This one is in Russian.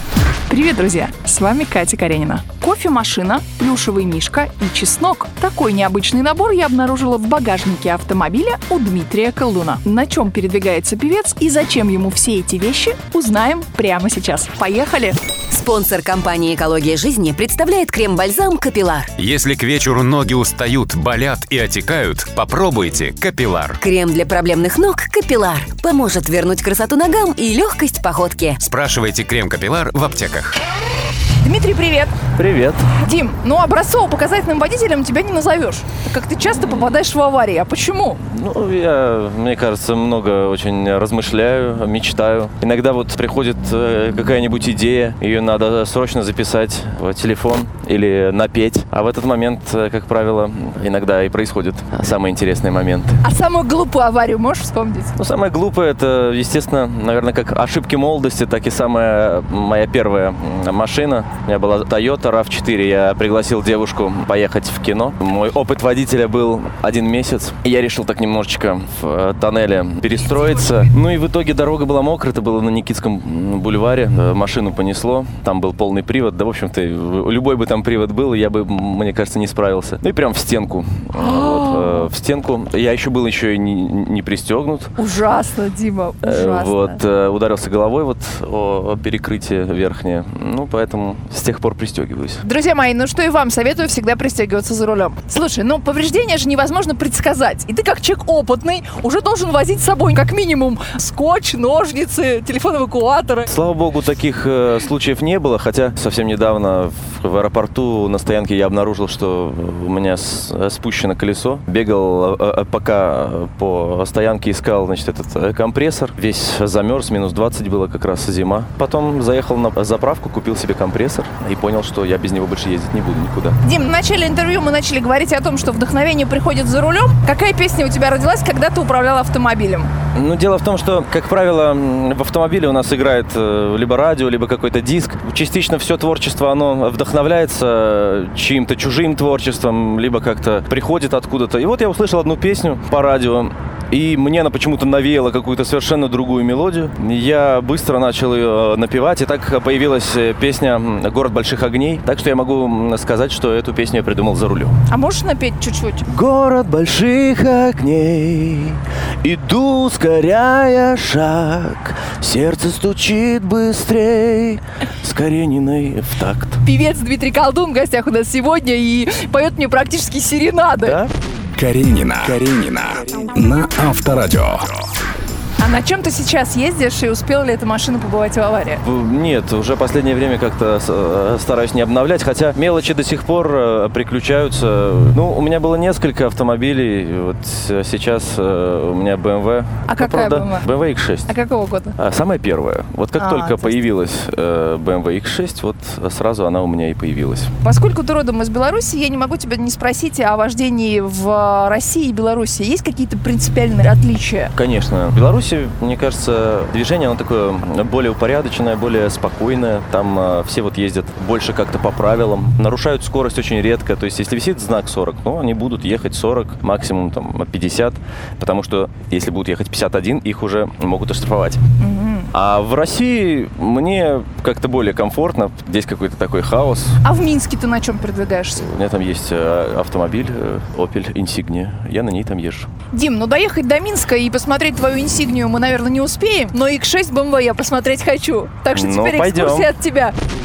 Привет, друзья! С вами Катя Каренина. Кофемашина, плюшевый мишка и чеснок. Такой необычный набор я обнаружила в багажнике автомобиля у Дмитрия Колдуна. На чем передвигается певец и зачем ему все эти вещи, узнаем прямо сейчас. Поехали! Спонсор компании «Экология жизни» представляет крем-бальзам «Капилар». Если к вечеру ноги устают, болят и отекают, попробуйте капилlar. Крем для проблемных ног «Капилар» поможет вернуть красоту ногам и легкость походки. Спрашивайте крем капилlar в аптеках. Дмитрий, привет! Привет. Дим, ну образцово-показательным водителем тебя не назовешь, так как ты часто попадаешь в аварии. А почему? Ну, я, мне кажется, много очень размышляю, мечтаю. Иногда вот приходит э, какая-нибудь идея, ее надо срочно записать в телефон или напеть. А в этот момент, э, как правило, иногда и происходят самые интересные моменты. А самую глупую аварию можешь вспомнить? Ну, самое глупое, это, естественно, наверное, как ошибки молодости, так и самая моя первая м, машина. У меня была Toyota RAV4. Я пригласил девушку поехать в кино. Мой опыт водителя был один месяц. И Я решил так немножечко в э, тоннеле перестроиться. Ну и в итоге дорога была мокрая. Это было на Никитском м, бульваре. Э, Машину понесло. Там был полный привод. Да, в общем-то, и в- любой бы там привод был, я бы, м, мне кажется, не справился. Ну и прям в стенку. Вот, э, в стенку. Я еще был еще и не- не пристегнут. Ужасно, Дима, Э, ужасно. Вот, э, ударился головой вот о, о перекрытие верхнее. Ну, поэтому с тех пор пристегиваюсь. Друзья мои, ну что и вам советую всегда пристегиваться за рулем. Слушай, ну повреждения же невозможно предсказать. И ты, как человек опытный, уже должен возить с собой как минимум скотч, ножницы, телефон эвакуатора. Слава богу, таких э, случаев не было, хотя совсем недавно в, в аэропорту на стоянке я обнаружил, что у меня с- э, спущено колесо. Бегал э, э, пока по стоянке, искал, значит, этот э, компрессор. Весь замерз, минус 20 было как раз зима. Потом заехал на заправку, купил себе компрессор и понял, что я без него больше ездить не буду никуда. Дим, в начале интервью мы начали говорить о том, что вдохновение приходит за рулем. Какая песня у тебя родилась, когда ты управляла автомобилем? Ну, дело в том, что, как правило, м, в автомобиле у нас играет э, либо радио, либо какой-то диск. Частично все творчество, оно вдохновляется э, чьим-то чужим творчеством, либо как-то приходит откуда-то. И вот я услышал одну песню по радио, и мне она почему-то навеяла какую-то совершенно другую мелодию. Я быстро начал ее напевать, и так появилась э, песня м, «Город больших огней». Так что я могу м, сказать, что эту песню я придумал за рулем. А можешь напеть чуть-чуть? Город больших огней Иду, ускоряя шаг Сердце стучит быстрей С Карениной в такт Певец Дмитрий Колдун в гостях у нас сегодня и поет мне практически серенады. Да? Каренина. Каренина. На Авторадио. А на чем ты сейчас ездишь и успела ли эта машина побывать в аварии? В- Нет, уже последнее время как-то с- э, стараюсь не обновлять, хотя мелочи до сих пор э, приключаются. Ну, у меня было несколько автомобилей, вот с- сейчас э, у меня BMW. А Ну, какая правда, BMW X6. А какого года? А, Самая первая. Вот как А, только то есть- появилась э, BMW X6, вот сразу она у меня и появилась. Поскольку ты родом из Беларуси, я не могу тебя не спросить о вождении в э, России и Беларуси. Есть какие-то принципиальные отличия? Конечно. В Беларуси, мне кажется, движение, оно такое более упорядоченное, более спокойное. Там э, все вот ездят больше как-то по правилам. Нарушают скорость очень редко. То есть, если висит знак 40, ну, они будут ехать 40, максимум там 50. Потому что, если будут ехать 51, их уже могут оштрафовать. А в России мне как-то более комфортно. Здесь какой-то такой хаос. А в Минске ты на чем передвигаешься? У меня там есть э, автомобиль э, Opel Insignia. Я на ней там езжу. Дим, ну доехать до Минска и посмотреть твою инсигнию мы, наверное, не успеем, но X6 BMW я посмотреть хочу. Так что Ну, теперь пойдем. экскурсия от тебя.